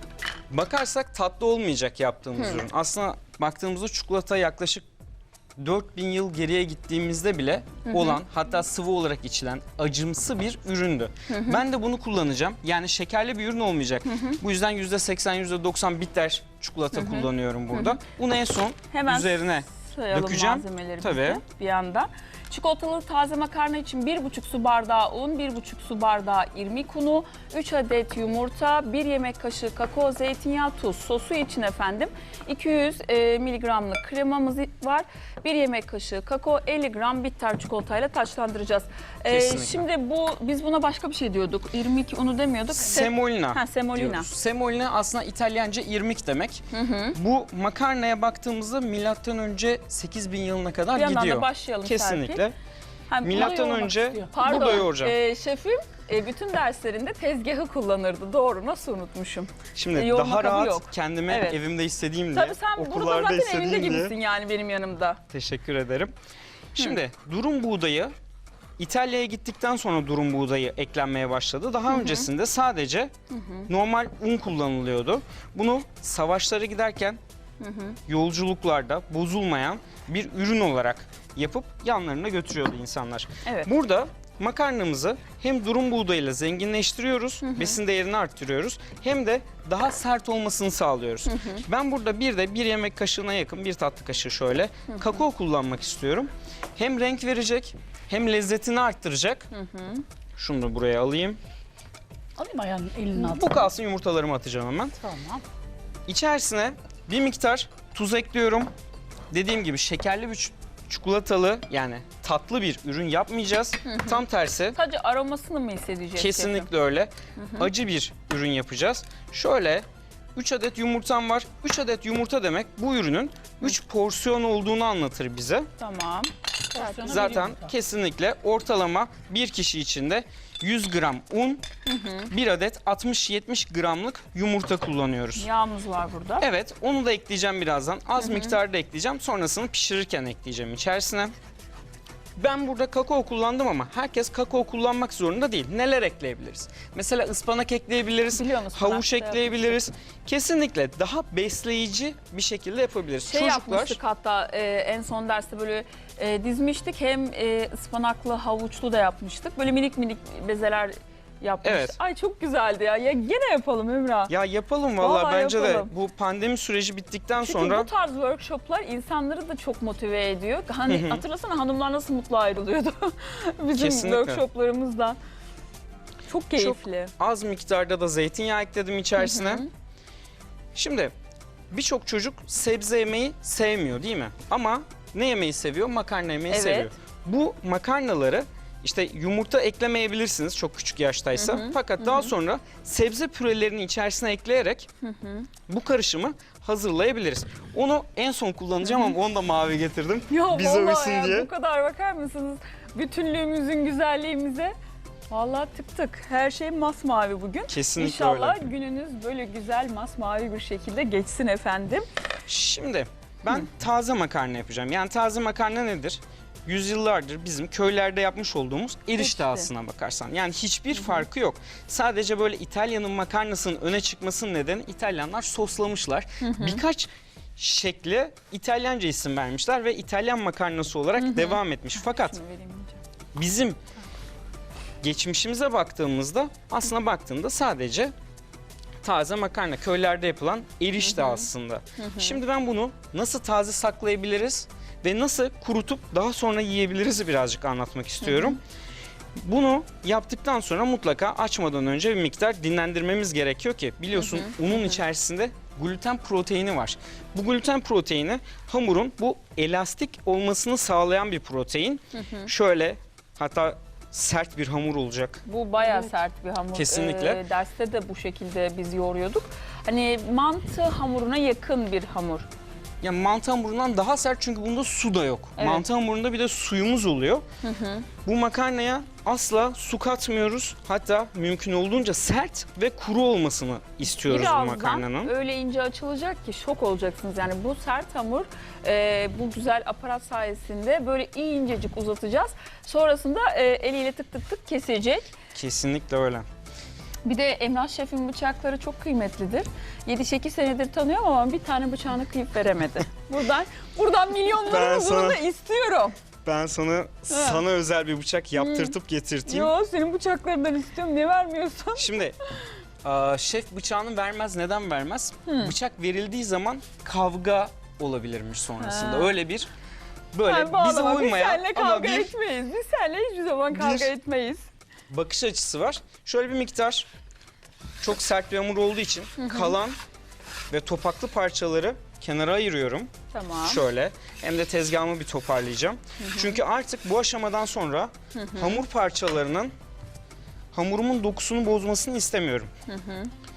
Bakarsak tatlı olmayacak yaptığımız ürün. Aslında baktığımızda çikolata yaklaşık 4000 yıl geriye gittiğimizde bile olan hatta sıvı olarak içilen acımsı bir üründü. Ben de bunu kullanacağım. Yani şekerli bir ürün olmayacak. Bu yüzden %80 %90 bitter çikolata kullanıyorum burada. Bunu en son hemen üzerine dökeceğim. Tabii. bir yandan. Çikolatalı taze makarna için 1,5 su bardağı un, 1,5 su bardağı irmik unu, 3 adet yumurta, 1 yemek kaşığı kakao, zeytinyağı, tuz. Sosu için efendim 200 e, miligramlık kremamız var. 1 yemek kaşığı kakao, 50 gram bitter çikolatayla taçlandıracağız. E, Kesinlikle. şimdi bu biz buna başka bir şey diyorduk. İrmik unu demiyorduk. Se- Semolina. Ha, semolina. diyoruz. Semolina aslında İtalyanca irmik demek. Bu makarnaya baktığımızda milattan önce 8000 yılına kadar Bir yandan gidiyor. da başlayalım Kesinlikle. Ha, Milattan yoğurmak önce istiyor. Pardon, burada yoğuracağım. e, şefim e, bütün derslerinde tezgahı kullanırdı. Doğru nasıl unutmuşum. Şimdi yoğurma daha rahat yok. kendime Evet. evimde istediğim diye, Tabii sen burada zaten evinde diye. gibisin yani benim yanımda. Teşekkür ederim. Şimdi durum buğdayı İtalya'ya gittikten sonra durum buğdayı eklenmeye başladı. Daha öncesinde sadece normal un kullanılıyordu. Bunu savaşlara giderken yolculuklarda bozulmayan bir ürün olarak yapıp yanlarına götürüyordu insanlar. Evet. Burada makarnamızı hem durum buğdayıyla zenginleştiriyoruz, besin değerini arttırıyoruz hem de daha sert olmasını sağlıyoruz. Ben burada bir de bir yemek kaşığına yakın bir tatlı kaşığı şöyle kakao kullanmak istiyorum. Hem renk verecek hem lezzetini arttıracak. Şunu da buraya alayım. Alayım ayağının elinin Bu altına. kalsın yumurtalarımı atacağım hemen. Tamam. İçerisine bir miktar tuz ekliyorum. Dediğim gibi şekerli bir çikolatalı yani tatlı bir ürün yapmayacağız. Tam tersi Sadece aromasını mı hissedeceğiz? şefim? kesinlikle öyle. Acı bir ürün yapacağız. Şöyle 3 adet yumurtam var. 3 adet yumurta demek bu ürünün 3 porsiyon olduğunu anlatır bize. Tamam. Porsiyonu Zaten kesinlikle ortalama bir kişi için de 100 gram un, 1 adet 60-70 gramlık yumurta kullanıyoruz. Yağımız var burada. Evet, onu da ekleyeceğim birazdan. Az miktarda ekleyeceğim. Sonrasını pişirirken ekleyeceğim içerisine. Ben burada kakao kullandım ama herkes kakao kullanmak zorunda değil. Neler ekleyebiliriz? Mesela ıspanak ekleyebiliriz, Biliyorum, havuç ekleyebiliriz. Kesinlikle daha besleyici bir şekilde yapabiliriz. Şey yapmıştık hatta e, en son derste böyle e, dizmiştik. Hem e, ıspanaklı, havuçlu da yapmıştık. Böyle minik minik bezeler yapmıştık. Evet. Ay çok güzeldi ya. Ya gene yapalım Emrah. Ya yapalım valla Vallahi bence yapalım. de bu pandemi süreci bittikten Çünkü sonra bu tarz workshoplar insanları da çok motive ediyor. Hani hatırlasana hanımlar nasıl mutlu ayrılıyordu bizim Kesinlikle. workshoplarımızdan. Çok keyifli. az miktarda da zeytinyağı ekledim içerisine. Şimdi birçok çocuk sebze yemeyi sevmiyor değil mi? Ama ne yemeyi seviyor? Makarna yemeyi Evet. seviyor. Bu makarnaları işte yumurta eklemeyebilirsiniz çok küçük yaştaysa. Fakat daha sonra sebze pürelerini içerisine ekleyerek bu karışımı hazırlayabiliriz. Onu en son kullanacağım ama onu da mavi getirdim. Ya Bize vallahi uysun ya, diye. bu kadar bakar mısınız? Bütünlüğümüzün güzelliğimize. Vallahi tık tık. Her şey masmavi bugün. Kesinlikle İnşallah öyle. gününüz böyle güzel masmavi bir şekilde geçsin efendim. Şimdi ben taze makarna yapacağım. Yani taze makarna nedir? Yüzyıllardır bizim köylerde yapmış olduğumuz erişte aslına bakarsan. Yani hiçbir farkı yok. Sadece böyle İtalya'nın makarnasının öne çıkmasının nedeni İtalyanlar soslamışlar. Birkaç şekli İtalyanca isim vermişler ve İtalyan makarnası olarak devam etmiş. Fakat bizim geçmişimize baktığımızda aslına baktığında sadece taze makarna köylerde yapılan erişte aslında. Şimdi ben bunu nasıl taze saklayabiliriz ve nasıl kurutup daha sonra yiyebiliriz birazcık anlatmak istiyorum. Bunu yaptıktan sonra mutlaka açmadan önce bir miktar dinlendirmemiz gerekiyor ki biliyorsun unun içerisinde gluten proteini var. Bu gluten proteini hamurun bu elastik olmasını sağlayan bir protein. Şöyle hatta sert bir hamur olacak. Bu bayağı sert bir hamur. Kesinlikle. Ee, derste de bu şekilde biz yoğuruyorduk. Hani mantı hamuruna yakın bir hamur. Yani mantı hamurundan daha sert çünkü bunda su da yok. Evet. Mantı hamurunda bir de suyumuz oluyor. Bu makarnaya asla su katmıyoruz. Hatta mümkün olduğunca sert ve kuru olmasını istiyoruz bu Birazdan makarnanın. öyle ince açılacak ki şok olacaksınız. Yani bu sert hamur e, bu güzel aparat sayesinde böyle incecik uzatacağız. Sonrasında e, eliyle tık tık tık kesecek. Kesinlikle öyle. Bir de Emrah Şef'in bıçakları çok kıymetlidir. 7-8 senedir tanıyorum ama bir tane bıçağını kıyıp veremedi. Buradan buradan Ben milyonların sana- bunu istiyorum. Ben sana sana özel bir bıçak yaptırtıp getirteyim. Yo senin bıçaklarından istiyorum. Ne vermiyorsun? Şimdi aa, şef bıçağını vermez. Neden vermez? Bıçak verildiği zaman kavga olabilirmiş sonrasında. Ha. Öyle bir böyle Ben bize bağlama. Biz uymayan seninle ama kavga bir etmeyiz. Biz seninle hiçbir zaman kavga etmeyiz. Bakış açısı var. Şöyle bir miktar çok sert bir hamur olduğu için kalan ve topaklı parçaları kenara ayırıyorum. Tamam. Şöyle hem de tezgahımı bir toparlayacağım. Çünkü artık bu aşamadan sonra hamur parçalarının hamurumun dokusunu bozmasını istemiyorum.